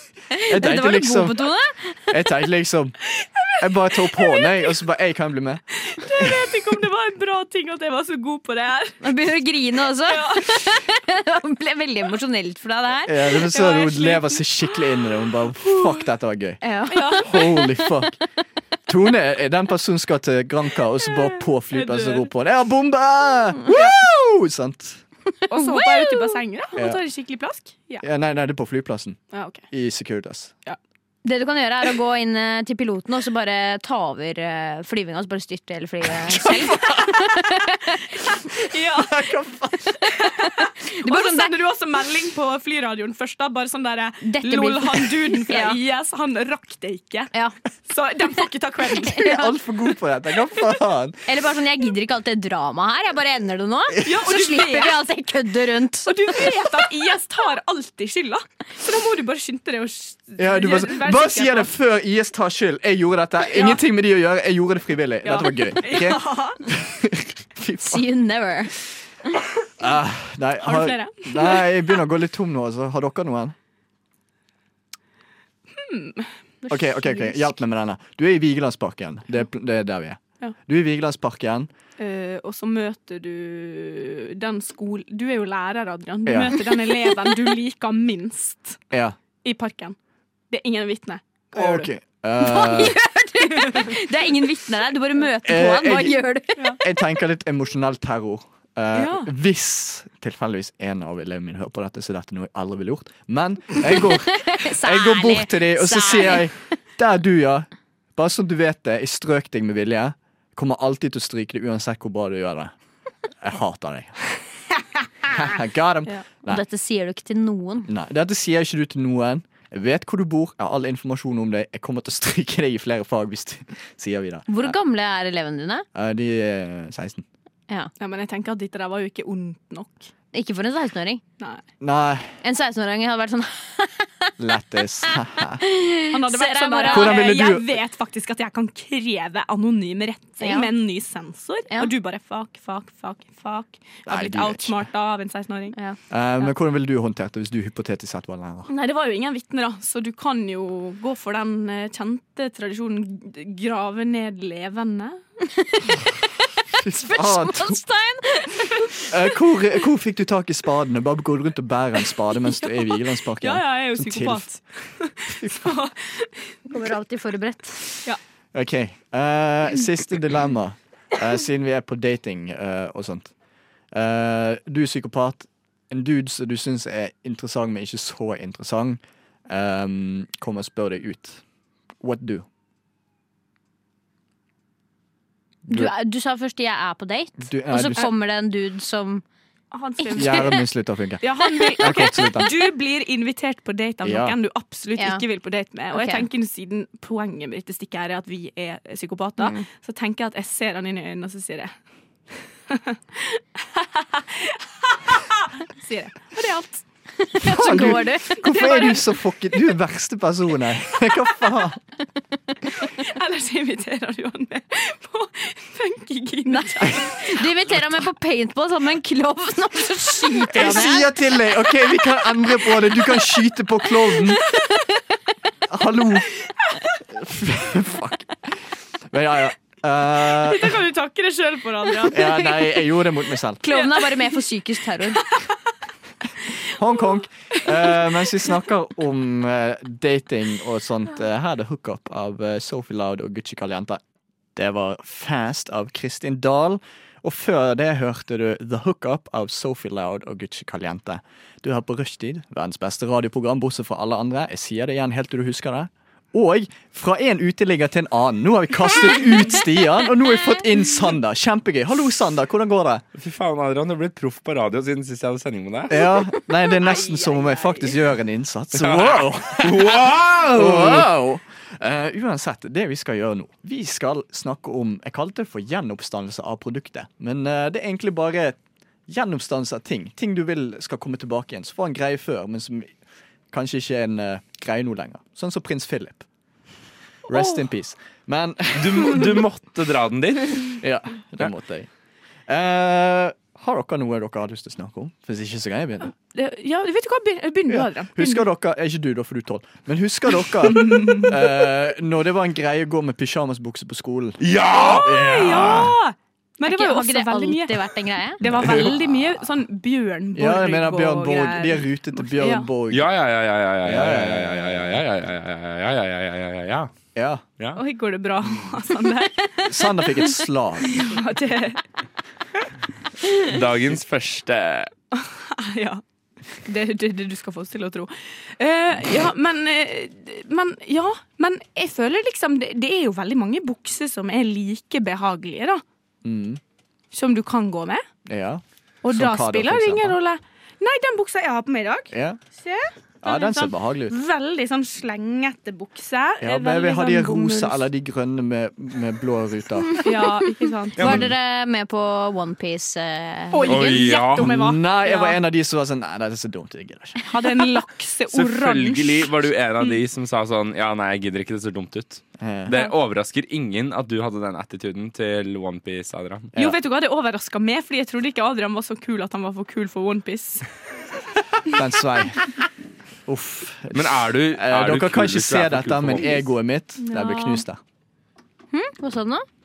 Jeg Dette tenkte var du god liksom på, Tone. Jeg, tenkte liksom, jeg bare tar opp hånden, jeg, og så bare 'Jeg kan bli med'. Jeg vet ikke om det var en bra ting at jeg var så god på det her. Nå begynner du å grine også. det ble veldig emosjonelt for deg, det her. Ja, det var Jeg sånn var Hun helt lever seg skikkelig inn i det. Hun bare 'Fuck, dette var gøy'. Ja. Holy fuck. Tone er den personen som skal til Granca, og så Eh, bare på flyplassen Jeg dør. roper hun 'Jeg har Mm. bombe!' Woo! Sant? Og så hoppa jeg ut i bassenget da, og Ja. tar en skikkelig plask. Ja, Ja, nei, nei, det er på flyplassen. ja ok. I Securitas. Ja. Det du kan gjøre, er å gå inn eh, til piloten og så bare ta over eh, flyvinga. Og så bare styrte hele flyet selv. Ja. Du Og bare så sånn, det, sender du også melding på flyradioen først. da, Bare sånn der Dette blir- Lol, han duden Ja. fra IS, han rakk det ikke. ja. Så de får ikke ta creden. Du er altfor god på dette. Hva faen? Eller bare sånn, jeg gidder ikke alt det dramaet her. Jeg bare ender det nå. Ja, og så du slipper vet- vi alt det køddet rundt. Og du vet at IS tar alltid skylda, så da må du bare skynde deg. å s- Ja, du bare, gjøre- så- være bare sikker sier på- det før IS tar skyld. Jeg gjorde dette. Ingenting med de å gjøre. Jeg gjorde det frivillig. Ja. Dette var gøy. ok? Ja. Fy faen. See you never. Nei, Har du flere? Nei, jeg begynner å gå litt tom nå. Altså. Har dere noen? Ok, ok, ok, Hjelp meg med denne. Du er i Vigelandsparken. Det er, pl- det er der vi er. Ja. Du er i Vigelandsparken. Eh, og så møter du den skolen Du er jo lærer, Adrian. Du Ja. møter den eleven du liker minst Ja. i parken. Det er ingen vitne. Hva gjør Ok. Eh, Det er ingen vitner der. Du bare møter på Eh, han. Hva jeg- gjør du? jeg tenker litt emosjonell terror. Eh, Ja. Hvis tilfeldigvis en av elevene mine hører på dette, så er dette noe jeg aldri ville gjort. Men jeg går Jeg går bort til dem, og så sier jeg Der du, ja. Bare så du vet det, jeg strøk deg med vilje. Kommer alltid til å stryke det, uansett hvor bra du gjør det. Jeg hater deg. Got him. Ja. Og dette sier du ikke til noen. Nei, dette sier ikke du til noen. Jeg vet hvor du bor, jeg har all informasjon om deg. Jeg kommer til å stryke deg i flere fag, hvis du sier vi det. Hvor gamle er elevene dine? Eh, De er 16. Ja. Ja, men jeg tenker at dette der var jo ikke ondt nok. Ikke for en 16-åring. Nei. Nei, En 16-åring hadde vært sånn lættis. Han hadde Ser vært jeg sånn bare- der, Hvordan ville Jeg du- vet faktisk at jeg kan kreve anonym retting Ja. med en ny sensor. Ja. Og du bare fuck, fuck, fuck. fuck Har Nei, blitt du vet outsmarta av en 16-åring. Eh, Men hvordan ville du håndtert det hvis du hypotetisk sett var lærer? Nei, det var jo ingen vitner, da, så du kan jo gå for den eh, kjente tradisjonen g- grave ned levende. Spørsmål! Eh, hvor, hvor fikk du tak i spaden? Bare går du rundt og bærer en spade mens du er i Vigelandsparken? Ja, ja, jeg er jo Som psykopat. så Kommer alltid forberedt. Ok, eh, Siste dilemma, eh, siden vi er på dating eh, og sånt. Eh, du er psykopat. En dude som du syns er interessant, men ikke så interessant, ehm, kommer og spør deg ut. What do? Du, er- du sa først 'jeg er på date', Du- nei, og så du- kommer det en dude som han spør meg. Hjernen min slutter å funke. Ja, han vil, Jeg kan ikke slutte. Du blir invitert på date av Ja. noen du absolutt Ja. ikke vil på date med. Og jeg Ok. tenker nå siden poenget med dette stikket her er at vi er psykopater, så tenker jeg at jeg ser han inn i øynene og så sier jeg Sier jeg. Og det er alt. Faen, går du. Hvorfor er du så fucket? Du er verste personen her. Hva faen? Ellers inviterer du han med på funkygine. Du inviterer meg på paintball sammen med en klovn, og så skyter Jeg han ned. sier til deg, ok, vi kan endre på det. Du kan skyte på klovnen. Hallo. Fuck. Men ja, ja. Eh, Da kan du takke deg sjøl for, Adrian. ja. Nei, jeg gjorde det mot meg selv. Klovnen er bare med for psykisk terror. Hongkong. Uh, mens vi snakker om eh, dating og sånt, eh, her er det Hookup av eh, Sophie Loud og Gucci Caliente. Det var Fast av Kristin Dahl. Og før det hørte du The Hookup av Sophie Loud og Gucci Caliente. Du hører på Rushtid, verdens beste radioprogram bortsett fra alle andre. Jeg sier det igjen helt til du husker det. Og fra en uteligger til en annen. Nå har vi kastet ut Stian, og nå har vi fått inn Sander. Kjempegøy. Hallo, Sander. Hvordan går det? Fy faen, Adrian, du er blitt proff på radio siden sist jeg hadde sending med deg. Ja, nei, det er nesten som om jeg faktisk gjør en innsats. Wow! Eh, uansett, det vi skal gjøre nå Vi skal snakke om Jeg kalte det for gjenoppstandelse av produktet. Men eh, det er egentlig bare gjenoppstandelse av ting. Ting du vil skal komme tilbake igjen. Som var en greie før, men som kanskje ikke er en eh, greie nå lenger. Sånn som prins Philip. Rest in peace. Men Du, du måtte dra den dit. ja, det måtte jeg. Eh, har dere noe dere har lyst til å snakke om? Hvis ikke, så kan jeg begynne. Ja, vet du hva? Begynn begynn du, Ja. Adrian. Begynn. Husker dere eh, Ikke du, da, for du er tolv. Men husker dere eh, når det var en greie å gå med pysjamasbukse på skolen? Ja! Ja! Men det var Har jo ikke også det veldig mye. alltid vært en greie? Det var veldig mye sånn Bjørn Borg Ja, jeg mener Bjørn og Borg. greier. De er rutet til Ja. Bjørn Borg. Ja, ja, ja, ja, ja, ja, ja, ja, ja, ja, ja, ja, ja, ja, ja, ja, ja, ja. Ja. Oi, går det bra? Sånn der. Sander fikk et slag. Ja, det- Dagens første ja. Det er det, det du skal få oss til å tro. Eh, ja, men, eh, men Ja, men jeg føler liksom det, det er jo veldig mange bukser som er like behagelige, da. Mm. Som du kan gå med. Ja. Og Som da hva da, spiller for det ingen eksempel? rolle. Nei, den buksa jeg har på meg i dag. Ja. Se. ja, den ser sånn behagelig ut. Veldig sånn slengete bukse. sånn Ja, men jeg vil ha de rosa eller de grønne med, med blå ruter. Ja, ikke sant. Var dere med på OnePiece? Eh? Oi, Oi, ja. gjett om jeg var. Nei, jeg var Ja. en av de som var sånn Nei, dette er så dumt. Jeg gidder ikke. Hadde en lakseoransje. Selvfølgelig var du en av de som sa sånn Ja, nei, jeg gidder ikke, det ser dumt ut. Eh, Det overrasker ingen at du hadde den attituden til OnePiece, Adrian. Jo, vet du hva, det overraska meg, fordi jeg trodde ikke Adrian var så kul at han var for kul for OnePiece. Den svei. Uff. Men er du, er Eh, du Dere kul kan hvis du ikke se er for kul dette, for men OnePiece? egoet mitt det blir Ja. knust. der. Hva sa du nå?